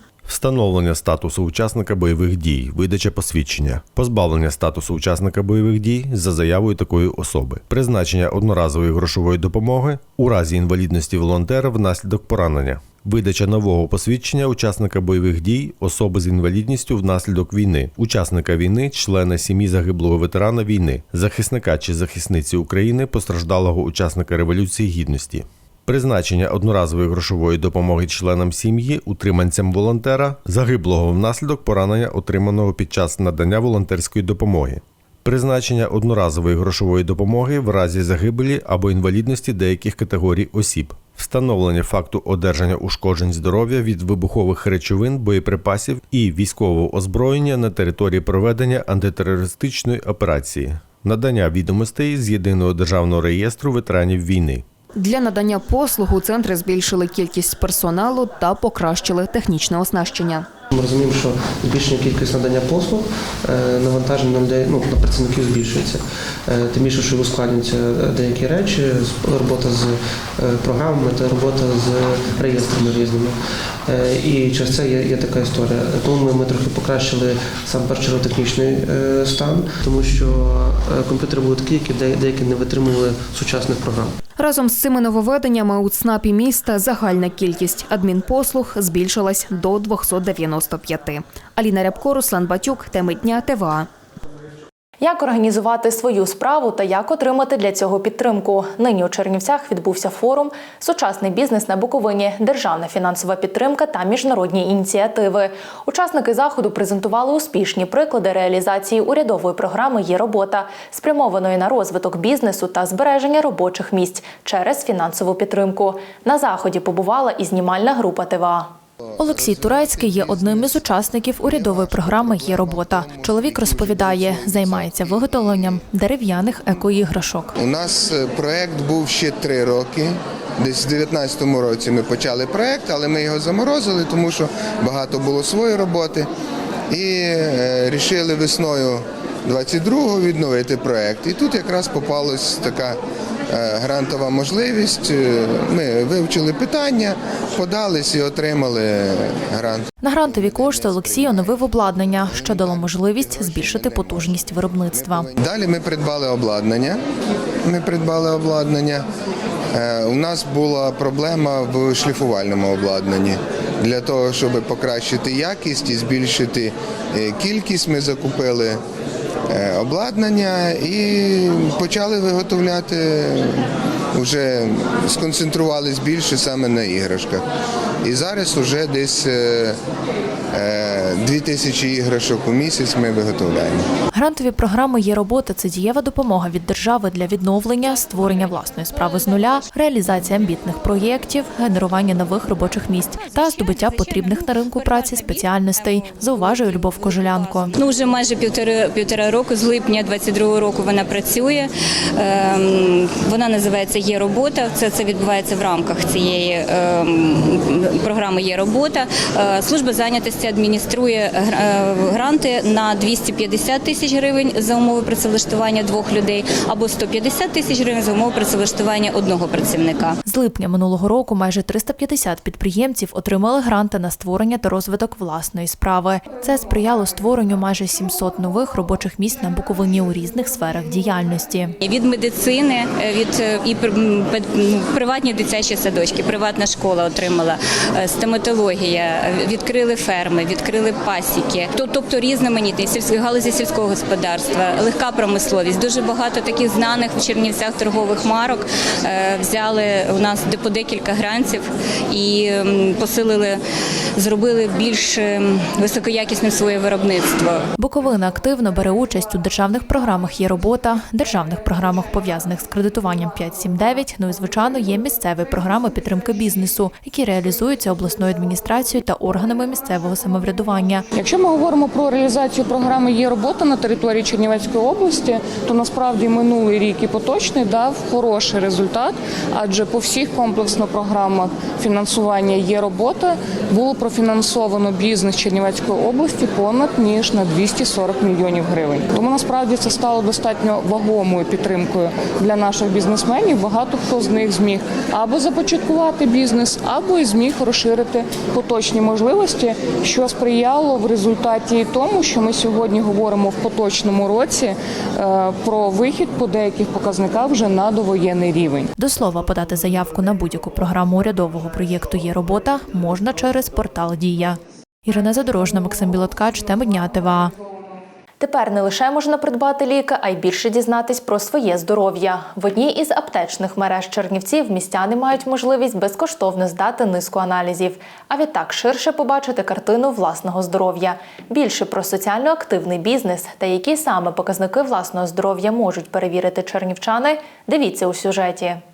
Встановлення статусу учасника бойових дій, видача посвідчення, позбавлення статусу учасника бойових дій за заявою такої особи, призначення одноразової грошової допомоги у разі інвалідності волонтера внаслідок поранення, видача нового посвідчення учасника бойових дій, особи з інвалідністю внаслідок війни, учасника війни, члена сім'ї загиблого ветерана війни, захисника чи захисниці України, постраждалого учасника революції гідності. Призначення одноразової грошової допомоги членам сім'ї, утриманцям волонтера, загиблого внаслідок поранення, отриманого під час надання волонтерської допомоги. Призначення одноразової грошової допомоги в разі загибелі або інвалідності деяких категорій осіб. Встановлення факту одержання ушкоджень здоров'я від вибухових речовин, боєприпасів і військового озброєння на території проведення антитерористичної операції. Надання відомостей з єдиного державного реєстру ветеранів війни. Для надання послуг у центри збільшили кількість персоналу та покращили технічне оснащення. Ми розуміємо, що збільшення кількість надання послуг, е, навантаження на людей, ну, на працівників збільшується. Е, Тим більше, що ускладнюються деякі речі, робота з е, програмами та робота з реєстрами різними. Е, І через це є, є така історія. Тому ми, ми трохи покращили сам першочергово-технічний е, стан, тому що е, комп'ютери були такі, які де- деякі не витримували сучасних програм. Разом з цими нововведеннями у ЦНАПі міста загальна кількість адмінпослуг збільшилась до 295. Аліна Рябко, Руслан Батюк, теми дня ТВА. Як організувати свою справу та як отримати для цього підтримку? Нині у Чернівцях відбувся форум Сучасний бізнес на Буковині, державна фінансова підтримка та міжнародні ініціативи. Учасники заходу презентували успішні приклади реалізації урядової програми Є робота, спрямованої на розвиток бізнесу та збереження робочих місць через фінансову підтримку. На заході побувала і знімальна група ТВА. Олексій Турецький є одним із учасників урядової програми Є робота. Чоловік розповідає, займається виготовленням дерев'яних екоіграшок. У нас е, проект був ще три роки. Десь в 2019 році ми почали проект, але ми його заморозили, тому що багато було своєї роботи. І е, рішили весною 22-го відновити проект. І тут якраз попалась така грантова можливість. Е, Ми вивчили питання, подались і отримали грант. На грантові кошти Олексій оновив обладнання, що дало можливість збільшити потужність виробництва. Далі ми придбали обладнання. Ми придбали обладнання. Е, У нас була проблема в шліфувальному обладнанні. Для того, щоб покращити якість і збільшити е, кількість, ми закупили е, обладнання і почали виготовляти. Вже сконцентрувались більше саме на іграшках. І зараз вже десь е, е, 2000 іграшок у місяць ми виготовляємо. Грантові програми є робота. Це дієва допомога від держави для відновлення, створення власної справи з нуля, реалізація амбітних проєктів, генерування нових робочих місць та здобуття потрібних на ринку праці спеціальностей. Зауважує Любов Кожелянко. Ну, вже майже півтори, півтора року, з липня 22 року вона працює. Ем, вона називається Є робота. Це, це відбувається в рамках цієї ем, програми Є робота. Е, Служба зайнятості адмініструє е, гранти на 250 тисяч гривень за умови працевлаштування двох людей або 150 тисяч гривень за умови працевлаштування одного працівника. З липня минулого року майже 350 підприємців отримали гранти на створення та розвиток власної справи. Це сприяло створенню майже 700 нових робочих місць на Буковині у різних сферах діяльності. Від медицини, е, від і приватні дитячі садочки, приватна школа отримала стоматологія, е, відкрили ферми, відкрили пасіки, тобто різноманітні сільські галузі сільського господарства, легка промисловість. Дуже багато таких знаних в Чернівцях торгових марок е, взяли у нас по декілька грантів і посилили, зробили більш ем, високоякісним своє виробництво. Буковина активно бере участь у державних програмах Є робота, державних програмах пов'язаних з кредитуванням 579, Ну і звичайно є місцеві програми підтримки бізнесу, які реалізуються обласною адміністрацією та органами місцевого самоврядування. Якщо ми говоримо про реалізацію програми Є робота на території Чернівецької області, то насправді минулий рік і поточний дав хороший результат, адже по всіх комплексно програмах фінансування є робота було профінансовано бізнес Чернівецької області понад ніж на 240 мільйонів гривень. Тому насправді це стало достатньо вагомою підтримкою для наших бізнесменів. Багато хто з них зміг або започаткувати бізнес, або і зміг розширити поточні можливості, що сприяло в результаті тому, що ми сьогодні говоримо в поточному році е, про вихід по деяких показниках вже на довоєнний рівень. До слова, подати заявку на будь-яку програму урядового проєкту Є робота можна через портал Дія. Ірина Задорожна, Максим Білоткач, теми дня ТВА. Тепер не лише можна придбати ліки, а й більше дізнатись про своє здоров'я. В одній із аптечних мереж Чернівців містяни мають можливість безкоштовно здати низку аналізів, а відтак ширше побачити картину власного здоров'я. Більше про соціально активний бізнес та які саме показники власного здоров'я можуть перевірити чернівчани. Дивіться у сюжеті.